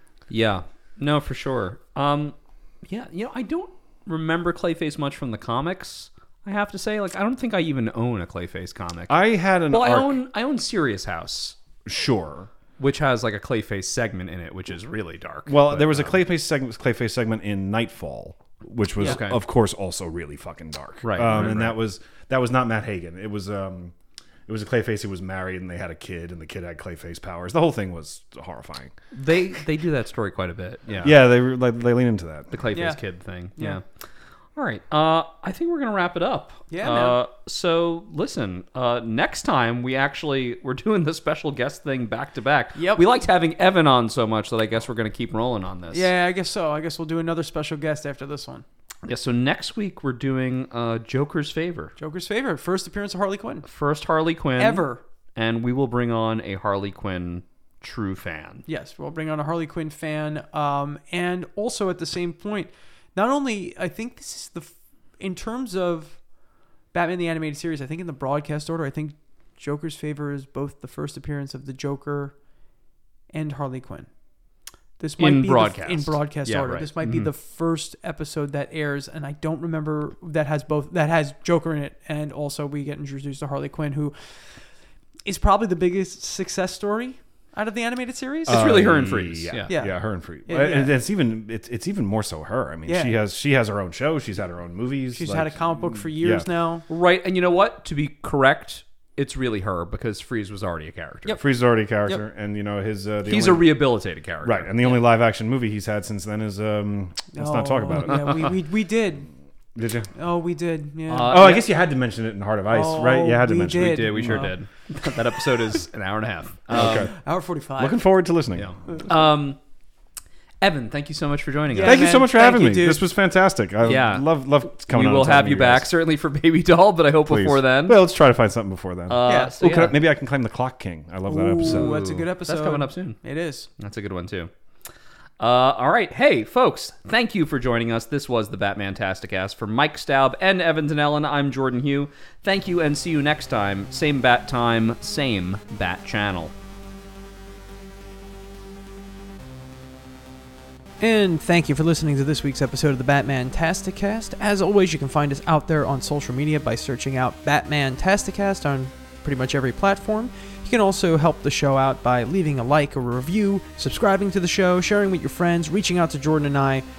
Yeah, no, for sure. Um, yeah, you know, I don't remember Clayface much from the comics. I have to say, like, I don't think I even own a Clayface comic. I had an well, I arc- own I own Serious House, sure. which has like a Clayface segment in it, which is really dark. Well, there was a Clayface segment Clayface segment in Nightfall, which was Okay. of course also really fucking dark. Right, Um, right, and that was that was not Matt Hagen. It was um it was a Clayface who was married and they had a kid and the kid had Clayface powers. The whole thing was horrifying. they they do that story quite a bit. Yeah, Yeah, they were like they lean into that. the Clayface Yeah. kid thing. Yeah. All right. Uh, I think we're gonna wrap it up. Yeah, Uh, man. so listen, uh, next time we actually we're doing the special guest thing back to back. Yep. We liked having Evan on so much that I guess we're gonna keep rolling on this. Yeah, I guess so. I guess we'll do another special guest after this one. Yeah. So next week we're doing uh, Joker's favor. Joker's favorite first appearance of Harley Quinn First Harley Quinn ever. and we will bring on a Harley Quinn true fan. Yes, we'll bring on a Harley Quinn fan. Um, and also at the same point, not only I think this is the, f- in terms of Batman the animated series, I think in the broadcast order, I think Joker's favor is both the first appearance of the Joker and Harley Quinn. This might In be broadcast. The, in broadcast Yeah, order. right. Mm-hmm. This might be the first episode that airs, and I don't remember that has both that has Joker in it, and also we get introduced to Harley Quinn, who is probably the biggest success story out of the animated series. It's really her and Uh, Freeze, yeah. Yeah, Yeah. her and Freeze. Yeah, And yeah. it's even it's, it's even more so her. I mean, Yeah. she has she has her own show. She's had her own movies. She's like- mm, had a comic book for years yeah. now. Right. And you know what? To be correct, it's really her because Freeze was already a character. Yep. Freeze is already a character, and you know his. Uh, the He's a only, rehabilitated character. right, and the only live action movie he's had since then is um. Let's not talk Oh, about it. Yeah, we, we, we did. Did you? Oh, we did. Yeah. Uh, Oh, I yeah, guess you had to mention it in Heart of Ice, Oh, right? You had to we mention we it. did. did. We sure Wow. did. That episode is an hour and a half. Um, Okay. Hour 45. Looking forward to listening. yeah. Um, Evan, thank you so much for joining Yeah, us. Thank you so man. much for Thank having you, me. dude. This was fantastic. I Yeah. love love coming. we on will and talking have to you back guys. certainly for Baby Doll, but I hope Please. before then. Well, let's try to find something before then. Uh, Yeah. so Ooh, could I- yeah. maybe I can claim the Clock King. I love that Ooh, episode. that's a good episode. That's coming up soon. It is. That's a good one too. Uh, all right, hey folks, thank you for joining us. This was the Batman Tasticast for Mike Staub and Evan Ellen. I'm Jordan Hugh. Thank you, and see you next time. Same bat time, same bat channel. And thank you for listening to this week's episode of the Batman Tasticast. As always, you can find us out there on social media by searching out Batman Tasticast on pretty much every platform. You can also help the show out by leaving a like or a review, subscribing to the show, sharing with your friends, reaching out to Jordan and I